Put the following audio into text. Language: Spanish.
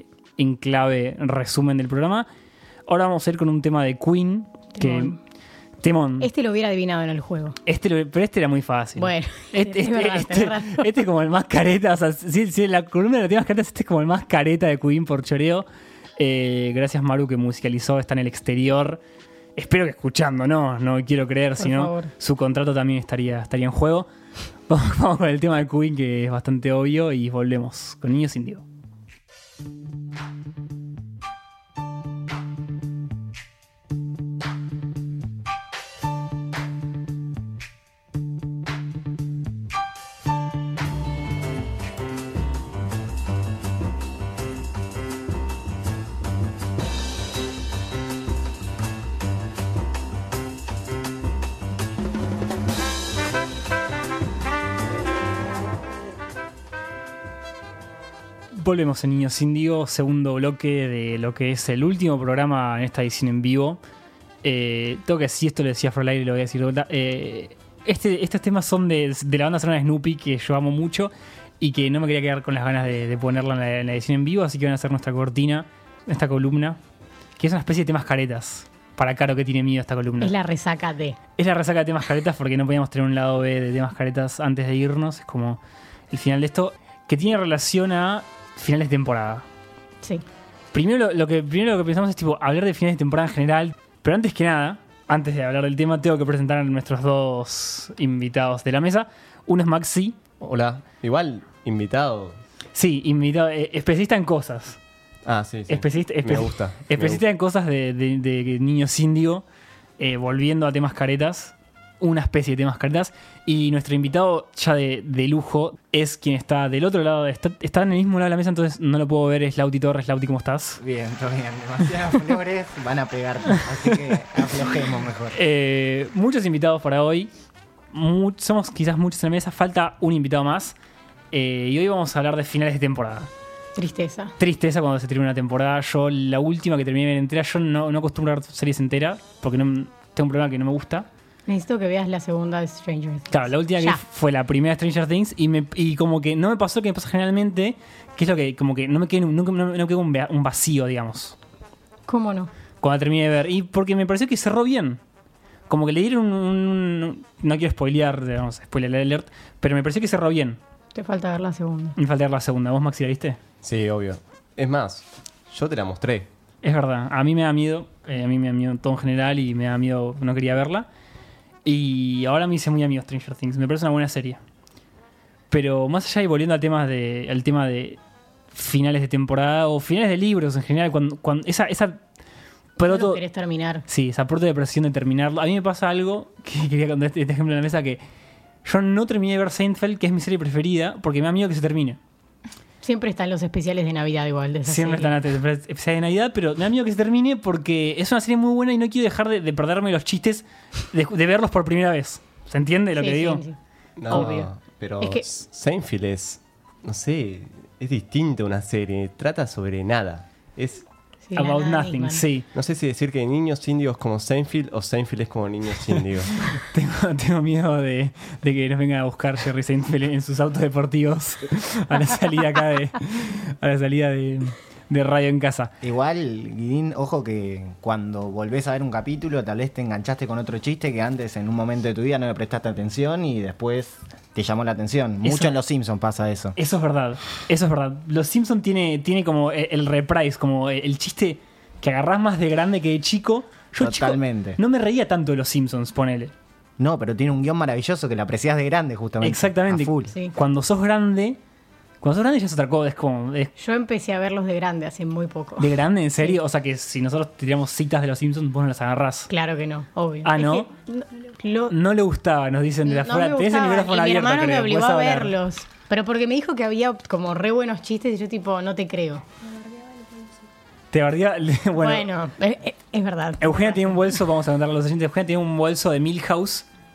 en clave, resumen del programa. Ahora vamos a ir con un tema de Queen. Temón. Que, temón. Este lo hubiera adivinado en el juego. Este lo- pero este era muy fácil. Bueno, Este, es este- verdad, este- tenés razón. este es como el más careta. O sea, si, si en la columna de temas caretas, este es como el más careta de Queen por choreo. Eh, gracias, Maru, que musicalizó. Está en el exterior. Espero que escuchando, ¿no? No quiero creer, Por si no, favor. su contrato también estaría, estaría en juego. Vamos, vamos con el tema de Queen, que es bastante obvio, y volvemos con Niños Indio. Volvemos en Niños Indio, segundo bloque de lo que es el último programa en esta edición en vivo. Eh, tengo que decir, esto lo decía Frolay y lo voy a decir de vuelta. Eh, este, estos temas son de, de la banda sonora de Snoopy, que yo amo mucho y que no me quería quedar con las ganas de, de ponerla en la, en la edición en vivo, así que van a hacer nuestra cortina, esta columna, que es una especie de temas caretas. para Caro que tiene miedo esta columna. Es la resaca de. Es la resaca de temas caretas porque no podíamos tener un lado B de temas caretas antes de irnos. Es como el final de esto, que tiene relación a finales de temporada. Sí. Primero lo, lo que, primero lo que pensamos es tipo hablar de finales de temporada en general. Pero antes que nada, antes de hablar del tema, tengo que presentar a nuestros dos invitados de la mesa. Uno es Maxi. Hola. Igual, invitado. Sí, invitado, eh, especialista en cosas. Ah, sí, sí. Especialista, Me espe- gusta. me especialista en cosas de, de- de niños índigo, eh, volviendo a temas caretas, una especie de temas caretas. Y nuestro invitado ya de, de lujo es quien está del otro lado, de- está, está en el mismo lado de la mesa, entonces no lo puedo ver, es Lauti Torres. Lauti, ¿cómo estás? Bien, todo bien. Demasiadas flores van a pegar. Así que aflojemos mejor. Eh, muchos invitados para hoy. Mu- somos quizás muchos en la mesa, falta un invitado más. Eh, y hoy vamos a hablar de finales de temporada. Tristeza. tristeza cuando se termina una temporada. Yo, la última que terminé de ver entera, yo no, no acostumbro a ver series enteras porque no, tengo un problema que no me gusta. Necesito que veas la segunda de Stranger Things. Claro, la última que Ya. vi fue la primera de Stranger Things y, me, y como que no me pasó lo que me pasa generalmente, que es lo que como que no me quedé, nunca- no, no quedó un, vea- un vacío, digamos, ¿Cómo no? cuando terminé de ver. Y porque me pareció que cerró bien. Como que le dieron un... un- no quiero spoilear, digamos, spoiler alert, pero me pareció que cerró bien. Te falta ver la segunda. Me falta ver la segunda. ¿Vos, Maxi, la viste? gusta. Sí, obvio. Es más, yo te la mostré. Es verdad, a mí me da miedo, eh, a mí me da miedo todo en general y me da miedo, no quería verla. Y ahora me hice muy amigo Stranger Things, me parece una buena serie. Pero más allá y volviendo al tema de, al tema de finales de temporada o finales de libros en general, cuando, cuando esa, esa No proto- querés terminar. sí, esa proto depresión de terminarlo, a mí me pasa algo que quería contar este, este ejemplo en la mesa que yo no terminé de ver Seinfeld, que es mi serie preferida, porque me da miedo que se termine. Siempre están los especiales de Navidad igual. De esa Siempre están serie. antes del episodio de Navidad, pero me da miedo que se termine porque es una serie muy buena y no quiero dejar de, de perderme los chistes de, de verlos por primera vez. ¿Se entiende lo Sí, que sí, digo? sí. No, Obvio. pero Es que- S- Seinfeld es, no sé, es distinto a una serie. Trata sobre nada. Es, Sí, la About nada nothing, misma. sí. no sé si decir que niños indios como Seinfeld o Seinfeld es como niños indios. Tengo, tengo miedo de, de que nos vengan a buscar Jerry Seinfeld en sus autos deportivos a la salida acá de. a la salida de, de radio en casa. Igual, Guidín, ojo que cuando volvés a ver un capítulo, tal vez te enganchaste con otro chiste que antes en un momento de tu vida no le prestaste atención y después te llamó la atención. Mucho Eso- Eh. en Los Simpsons pasa eso. Eso es verdad, eso es verdad. Los Simpson tiene, tiene como el, el reprise, como e, el, el chiste que agarrás más de grande que de chico. Yo, chico, Totalmente. no me reía tanto de los Simpsons, ponele. No, pero tiene un guión maravilloso que lo apreciás de grande, justamente. Exactamente. A full. Sí. Cuando sos grande, cuando sos grande ya es otra cosa, es como es Yo empecé a verlos de grande hace muy poco. de grande en serio, o sea que si nosotros tiramos citas de los Simpsons, vos no las agarrás. Claro que no, obvio. Ah, Es ¿no? que no- lo- No le gustaba, nos dicen de no afuera. me Tenés el gustaban, micrófono y abierto, mi hermano me creo, obligó podés a hablar. verlos. Pero porque me dijo que había como re buenos chistes y yo tipo, no te creo. Te bardeaba- bueno, Bueno, eh, eh, es, verdad. Eugenia tiene un bolso, vamos a contarle a los oyentes, Eugenia tiene un bolso de Milhouse,